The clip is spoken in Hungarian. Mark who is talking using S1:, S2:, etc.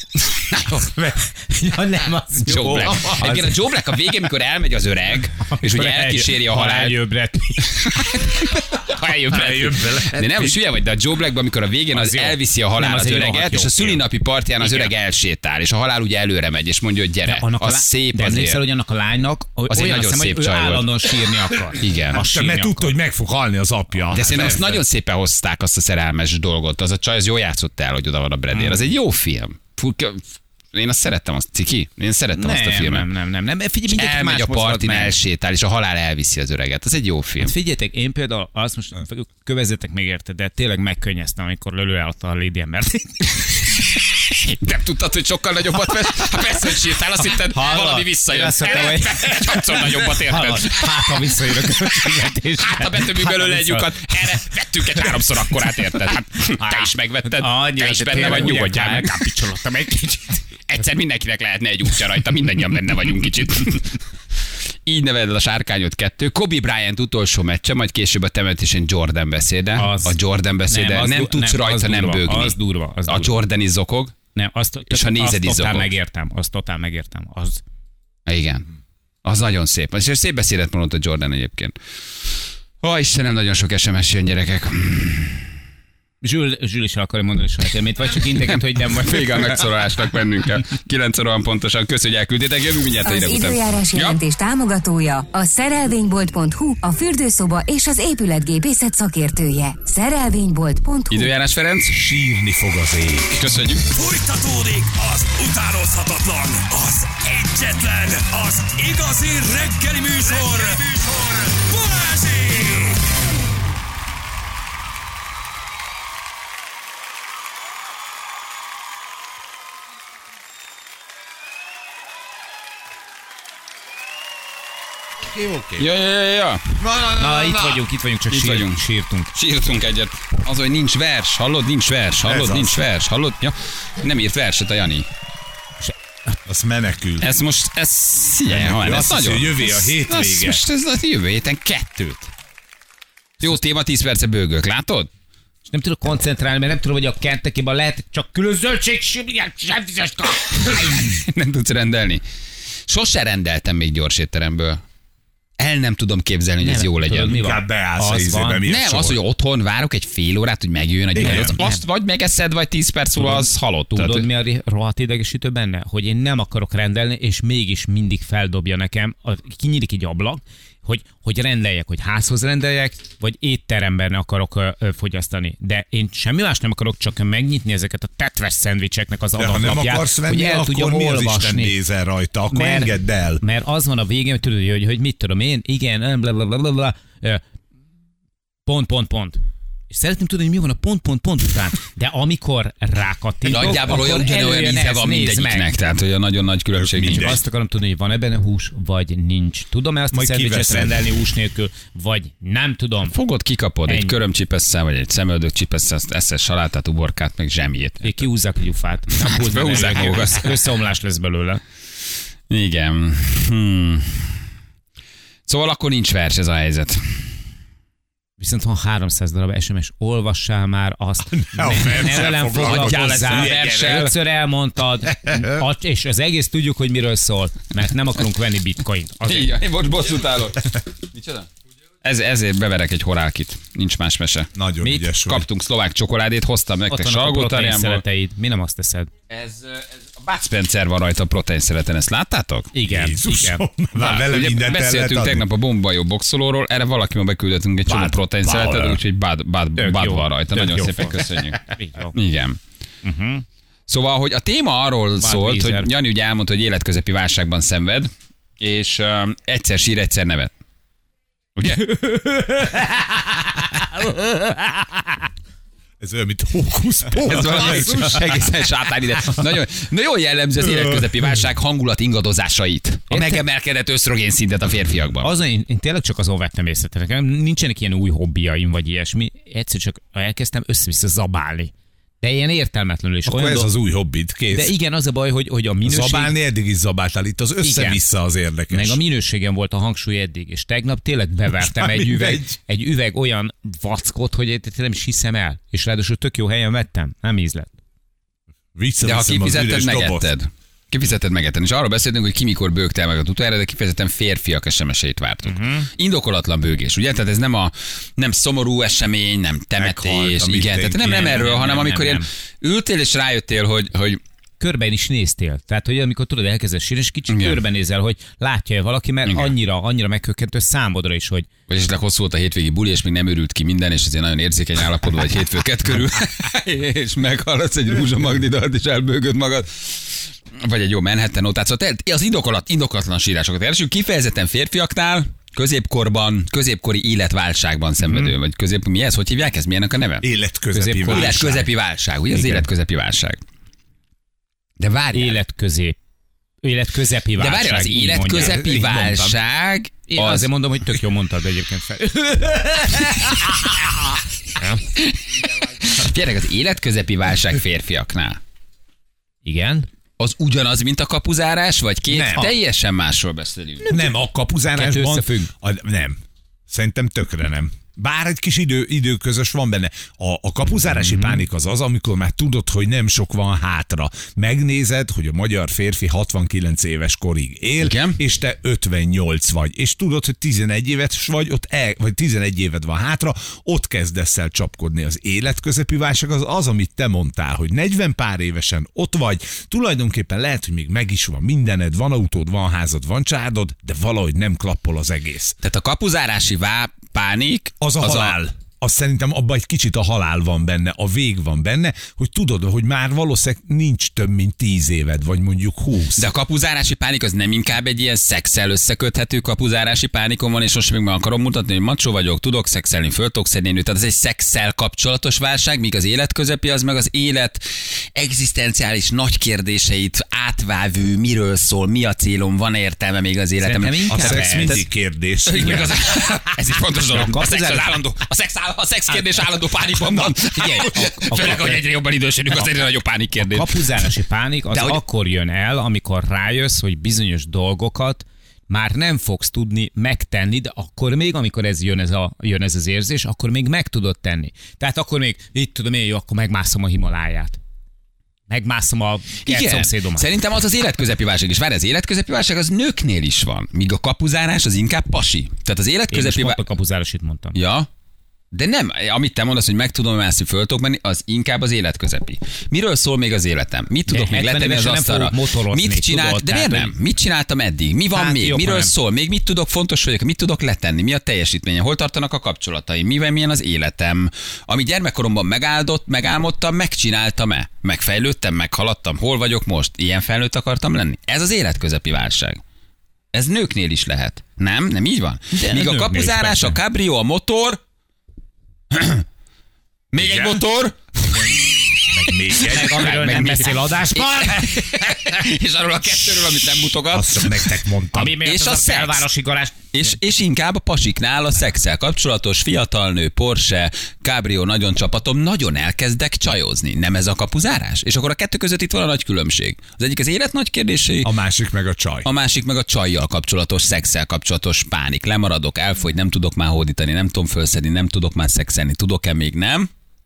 S1: Na jó,
S2: Ja, nem, az
S1: Joe
S2: jó.
S1: Black.
S2: Az-
S1: Egyébként a Joe Black a végén, mikor elmegy az öreg, és ugye elkíséri a halált,
S2: Eljön Brad Pitt.
S1: ha eljön bele. De nem, most hülye vagy, de a Joe Blackban, amikor a végén az,
S2: jó.
S1: elviszi a halál
S2: Nem, az
S1: az
S2: egy
S1: öreget,
S2: rohadt
S1: és
S2: jó
S1: a szülinapi partján az öreg elsétál, és a halál ugye előre megy, és mondja, hogy gyere.
S2: Annak
S1: Az
S2: lá-
S1: szép
S2: de emlékszel,
S1: azért.
S2: hogy annak a lánynak
S1: Az egy
S2: olyan
S1: nagyon
S2: hiszem,
S1: szép
S2: hogy ő
S1: csaj volt.
S2: állandóan sírni akar.
S1: Igen.
S2: A
S1: Azt
S3: Csak
S2: sírni
S3: mert
S2: akar.
S3: tudta, hogy meg fog halni az apja.
S1: De szerintem azt
S3: Hát Persze.
S1: nagyon szépen hozták azt a szerelmes dolgot. Az a csaj, az jó játszott el, hogy oda van a
S2: Hmm.
S1: Bredér. Az egy jó film. Fú, k- én azt szerettem, azt ciki. Én szerettem azt a
S2: Nem,
S1: filmet.
S2: nem, nem, nem, nem. Figyelj,
S1: És
S2: mindenki
S1: elmegy
S2: más
S1: a partin,
S2: meg.
S1: elsétál, és a halál elviszi az öreget. Ez egy jó film.
S2: Hát figyeljetek, én például azt most kövezzetek még érte, de tényleg megkönnyeztem, amikor lölő a Lady Embert. Hát,
S1: Nem tudtad, hogy sokkal nagyobbat vesz? Hát persze, hogy sétál, azt hitted,
S2: Hallod?
S1: valami
S2: Én
S1: visszajön.
S2: azt hittem, hogy-
S1: Egy hatszor nagyobbat érted.
S2: Hát, ha visszajön a költségvetésre.
S1: Hát a betömjük
S2: ha
S1: belőle hát, egy
S2: vissza-
S1: lyukat, erre vettünk egy háromszor akkorát, érted? Hát, te is megvetted,
S2: Annyira,
S1: te is
S2: de
S1: benne
S2: tényleg
S1: vagy,
S2: úgy
S1: nyugodjál
S2: kell.
S1: meg.
S2: Kápicsolottam egy kicsit.
S1: Egyszer mindenkinek lehetne egy útja rajta, mindannyian benne vagyunk kicsit. Így neveled a sárkányot kettő. Kobe Bryant utolsó meccse, majd később a temetésen Jordan beszéde.
S2: Az-
S1: a Jordan beszéde.
S2: nem,
S1: Nem,
S2: az du-
S1: tudsz
S2: nem,
S1: rajta
S2: az
S1: nem
S2: durva,
S1: bőgni.
S2: az durva, az
S1: a
S2: durva.
S1: Jordan is zokog.
S2: Nem, azt,
S1: És ha nézed,
S2: azt totál
S1: izzogod.
S2: megértem, azt totál megértem. Az,
S1: Igen. Az nagyon szép. És szép beszédet mondott a Jordan egyébként. Ó, Istenem, nagyon sok SMS jön, gyerekek.
S2: Zsül, Zsül is el akarja mondani saját élményt, vagy csak integet, hogy nem vagy.
S1: Vége a megszólalásnak bennünk kell. 9 óra van pontosan. Kösz, hogy elküldtétek. Jövünk mindjárt a
S4: Az
S1: hírek után.
S4: időjárás
S1: Ja?
S4: jelentés támogatója a szerelvénybolt.hu, a fürdőszoba és az épületgépészet szakértője. Szerelvénybolt.hu
S1: Időjárás Ferenc.
S3: Sírni fog az ég.
S1: Köszönjük.
S5: Folytatódik az utánozhatatlan, az egyetlen, az igazi reggeli műsor, reggeli műsor. Balázsék!
S1: Ja, ja, ja, ja.
S2: Na, itt vagyunk, itt vagyunk, csak
S1: Itt
S2: sír,
S1: vagyunk.
S2: sírtunk.
S1: Sírtunk egyet. Az, hogy nincs vers, hallod, nincs vers, hallod,
S3: Ez az.
S1: nincs vers, hallod. Ja, nem írt verset a Jani.
S3: Az menekül.
S1: Ez most, ez szíje, ha ez
S3: azt hiszi,
S1: nagyon.
S3: hogy jövő a
S1: ez-
S3: hétvége.
S1: Ez, most ez a jövő héten kettőt. Jó téma, 10 perce bőgök, látod?
S2: És nem tudok koncentrálni, mert nem tudom, hogy a kentekiben lehet csak külön zöldség, sírják, sem vizes kap.
S1: nem tudsz rendelni. Sose rendeltem még gyors étteremből. El nem tudom képzelni, hogy ez jó
S2: tudod,
S1: legyen.
S2: mi van?
S3: Inkább Hát beállsz a
S2: Az
S3: izébe,
S2: van.
S3: mi a
S1: Nem,
S3: sor.
S1: az, hogy otthon várok egy fél órát, hogy megjön a gyerek.
S3: nem.
S1: Azt vagy megeszed, vagy 10 perc múlva az halott. Tehát-
S2: Tudod, mi a ri- rohadt idegesítő benne? Hogy én nem akarok rendelni, és mégis mindig feldobja nekem, a, kinyílik egy ablak, hogy, hogy rendeljek, hogy házhoz rendeljek, vagy étteremben akarok ö, ö, fogyasztani. De én semmi más nem akarok, csak megnyitni ezeket a tetves szendvicseknek az
S3: De ha nem
S2: adatlapját,
S3: akarsz
S2: hogy
S3: venni,
S2: el
S3: akkor
S2: tudjam
S3: mi az Isten
S2: olvasni.
S3: nézel rajta? Akkor engedd el.
S2: Mert az van a végén, hogy tudod, hogy, hogy mit tudom én, igen, ö, bla, bla, bla, bla, bla, ö, pont, pont, pont. És szeretném tudni, hogy mi van a pont, pont, pont után. De amikor rákattintok,
S1: Nagyjából
S2: akkor
S1: olyan ugyanolyan
S2: előjön
S1: íze
S2: ez,
S1: van
S2: nézd
S1: mindegyiknek,
S2: meg.
S1: tehát hogy a nagyon nagy különbség nincs.
S3: mindegy.
S1: Azt-
S2: Azt akarom tudni, hogy van ebben hús, vagy nincs. Tudom-e azt
S3: Majd
S2: a szendvicset
S3: kiveszed.
S2: rendelni hús nélkül, vagy nem tudom.
S1: Fogod, kikapod egy
S2: Ennyi.
S1: körömcsipesszel, vagy egy szemöldök csipesszel, azt eszel salátát, uborkát, meg zsemjét.
S2: Én kiúzzák a gyufát. Nem
S3: Hát
S2: húzd bele,
S1: Behúzzák
S2: elég jó.
S1: magukat.
S2: Összeomlás lesz belőle.
S1: Igen. Hmm. Szóval akkor nincs vers ez a helyzet.
S2: Viszont van 300 darab SMS, olvassál már azt.
S3: a
S2: Ne, ne
S3: verssel
S2: velem
S3: foglalkozz.
S2: foglalkozzál,
S1: Hagyjál ezt a
S2: verssel. ötször elmondtad, Ad- és az egész tudjuk, hogy miről szól, mert nem akarunk venni bitcoint. Azért.
S1: Igen, én most bosszút állok. Micsoda? Ez, ezért beverek egy horálkit. Nincs más mese.
S3: Nagyon
S1: Mit?
S3: ügyes vagy.
S1: Kaptunk szlovák csokoládét, hoztam
S2: Ott
S1: nektek
S2: vannak a protein
S1: salgótarjámból.
S2: szereteid, mi nem azt teszed?
S1: Ez, ez, a Bud Spencer van rajta a protein szeleten, ezt láttátok?
S2: Igen,
S3: Jézusom,
S2: igen.
S3: már vele
S1: Ugye
S3: mindent el lehet
S1: beszéltünk
S3: adni.
S1: tegnap a bombajó boxolóról, erre valaki ma beküldöttünk egy csomó
S3: Bud
S1: protein szeletet,
S3: Power.
S1: úgyhogy bad, bad,
S2: Tök
S1: bad
S2: jó.
S1: van rajta.
S2: Tök
S1: Nagyon
S2: jó
S1: szépen
S2: fog.
S1: köszönjük.
S2: Így van.
S1: Igen. Szóval, hogy a téma arról szólt,
S2: Vízer.
S1: hogy Jani ugye elmondta, hogy életközepi válságban szenved, és um, egyszer sír, egyszer nevet. Ugye?
S3: Ez olyan, mint hókusz
S1: Ez valami egészen sátán ide. Nagyon, nagyon jellemző az életközepi válság hangulat ingadozásait. A megemelkedett ösztrogén szintet a férfiakban.
S2: Az, én, én tényleg csak azon vettem észre, tehát nekem nincsenek ilyen új hobbiaim, vagy ilyesmi. Egyszer csak elkezdtem össze-vissza zabálni. De ilyen értelmetlenül is.
S3: Akkor
S2: Olyan
S3: ez
S2: dolg-
S3: az új hobbit, kész.
S2: De igen, az a baj, hogy, hogy a minőség...
S3: Zabálni eddig is zabáltál, itt az össze-vissza az érdekes.
S2: Meg a minőségem volt a hangsúly eddig, és tegnap tényleg bevertem
S3: már
S2: egy üveg,
S3: mindegy.
S2: egy üveg olyan vackot, hogy én nem is hiszem el. És ráadásul tök jó helyen vettem, nem ízlett.
S1: De ha
S3: Visszaviszem az
S1: kifizetted,
S3: üres dobozt.
S1: megetted. Kifizetted, megetted. És arról beszéltünk, hogy ki mikor bőgte el meg a utoljára, de kifejezetten férfiak esemeseit vártuk.
S2: Mhm.
S1: Uh-huh. Indokolatlan bőgés, ugye? Tehát ez nem a nem szomorú esemény, nem temetés,
S3: Meghalt a
S1: igen. Tehát nem,
S3: mindenki.
S1: nem
S2: Nem,
S1: erről,
S2: nem,
S1: hanem
S2: nem,
S1: amikor
S2: nem,
S1: ilyen ültél és rájöttél, hogy, hogy
S2: Körben is néztél. Tehát, hogy amikor tudod, elkezdesz sírni, és kicsit
S1: Igen.
S2: körbenézel, hogy látja-e valaki, mert
S1: Igen.
S2: annyira, annyira megkökkentő számodra is, hogy
S1: vagy esetleg hosszú volt a hétvégi buli, és még nem örült ki minden, és ezért nagyon érzékeny állapotban vagy hétfőket körül, és meghallasz egy rúzsa magdidart, és elbőgöd magad. Vagy egy jó Manhattan notát. Szóval te- az indokolat, indokolatlan sírásokat keresünk, kifejezetten férfiaknál, középkorban, középkori életválságban szenvedő,
S2: Mhm.
S1: vagy közép, mi ez, hogy hívják ez, milyennek a neve?
S3: Életközepi
S2: Középkor-
S3: válság.
S1: Életközepi válság, ugye az
S2: Igen.
S1: életközepi válság. De várjál,
S2: életközép, életközepi
S1: de
S2: válság.
S1: várjál, az
S2: így mondják.
S1: életközepi
S2: Így mondtam.
S1: válság,
S2: Én
S1: az,
S2: azért mondom, hogy tök jól mondtad egyébként fel.
S1: Gyerek, az életközepi válság férfiaknál.
S2: Igen.
S1: Az ugyanaz, mint a kapuzárás, vagy két
S3: Nem.
S1: teljesen másról beszélünk?
S3: Nem, a
S2: Kettő
S3: kapuzárásban.
S2: összefügg.
S3: A, nem. Szerintem tökre nem. Bár egy kis idő, időközös van benne. A, a kapuzárási mm-hmm. pánik az az, amikor már tudod, hogy nem sok van hátra. Megnézed, hogy a magyar férfi 69 éves korig él,
S1: Igen.
S3: és te 58 vagy. És tudod, hogy 11 éves vagy, ott el, vagy 11 éved van hátra, ott kezdesz el csapkodni. Az életközepi válság az az, amit te mondtál, hogy 40 pár évesen ott vagy, tulajdonképpen lehet, hogy még meg is van mindened, van autód, van házad, van családod, de valahogy nem klappol az egész.
S1: Tehát a kapuzárási vá, pánik,
S3: Az a az halál. A... Azt szerintem abban egy kicsit a halál van benne, a vég van benne, hogy tudod, hogy már valószínűleg nincs több, mint 10 éved, vagy mondjuk 20.
S1: de a kapuzárási pánik az nem inkább egy ilyen szexel összeköthető kapuzárási pánikom van, és most még meg akarom mutatni, hogy macsó vagyok, tudok szexelni, föl tudok szedni nőt. Tehát ez egy szexel kapcsolatos válság, míg az életközepi az meg az élet egzisztenciális nagy kérdéseit átvávő, miről szól, mi a célom, van értelme még az életem.
S2: Szerintem
S3: A
S2: inkább
S3: szex
S2: ez.
S3: mindig kérdés.
S1: Igen. Még az, ez egy fontos dolog.
S2: A
S1: A szex, az
S2: kapuzárás-
S1: állandó, a szex, áll, a szex kérdés állandó pánikban van.
S2: figyelj, a- a-
S1: Főleg, hogy egyre jobban idősödünk, az egyre nagyobb pánik kérdés.
S2: Kapuzárási pánik az
S1: De hogy-
S2: akkor jön el, amikor rájössz, hogy bizonyos dolgokat már nem fogsz tudni megtenni, de akkor még, amikor ez jön ez, a, jön ez az érzés, akkor még meg tudod tenni. Tehát akkor még, itt tudom én, jó, akkor megmászom a Himaláját. Megmászom a kert szomszédomat.
S1: Szerintem az az életközepi válság is. Várj, az életközepi válság az nőknél is van, míg a kapuzárás az inkább pasi. Tehát az
S2: Én most
S1: életközepi
S2: pont
S1: válság...
S2: a kapuzárosit mondtam.
S1: Ja, de nem, amit te mondasz, hogy meg tudom mászni, föl tudok menni, az inkább az életközepi. Miről szól még az életem? Mit tudok még
S2: 70
S1: letenni az
S2: évesen nem
S1: asztalra?
S2: fogok motorozni,
S1: mit csinált?
S2: tudod,
S1: de miért
S2: tehát,
S1: nem? Mit csináltam eddig? Mi van
S2: Hát,
S1: még?
S2: jobb, ha
S1: Miről
S2: nem.
S1: szól? Még mit tudok? Fontos vagyok. Mit tudok letenni? Mi a teljesítménye? Hol tartanak a kapcsolataim? Mivel milyen az életem? Ami gyermekkoromban megáldott, megálmodtam, megcsináltam-e? Megfejlődtem, meghaladtam? Hol vagyok most? Ilyen felnőtt akartam lenni? Ez az életközepi válság. Ez nőknél is lehet. Nem? Nem így van? De Míg a
S2: nőknél is,
S1: kapuzárás,
S2: persze.
S1: a kabrió, a motor, még egy motor,
S3: Meg még egy.
S2: Meg amiről
S1: meg
S2: nem
S1: mi-
S2: beszél adásban,
S1: és arról a kettőről, amit nem mutogat,
S3: Azt csak nektek mondtam.
S2: ami miatt
S1: És
S2: az
S1: a
S2: a
S1: szex.
S2: belvárosi garázs.
S1: és, és inkább a pasiknál a szexel kapcsolatos fiatal nő, Porsche, Cabrio nagyon csapatom, nagyon elkezdek csajozni. Nem ez a kapuzárás? És akkor a kettő között itt van a nagy különbség. Az egyik az élet nagy kérdései,
S3: A másik meg a csaj.
S1: a másik meg a csajjal kapcsolatos, szexel kapcsolatos pánik. Lemaradok, elfogy, nem tudok már hódítani, nem tudom felszedni, nem tudok már szexelni, tudok-e még nem?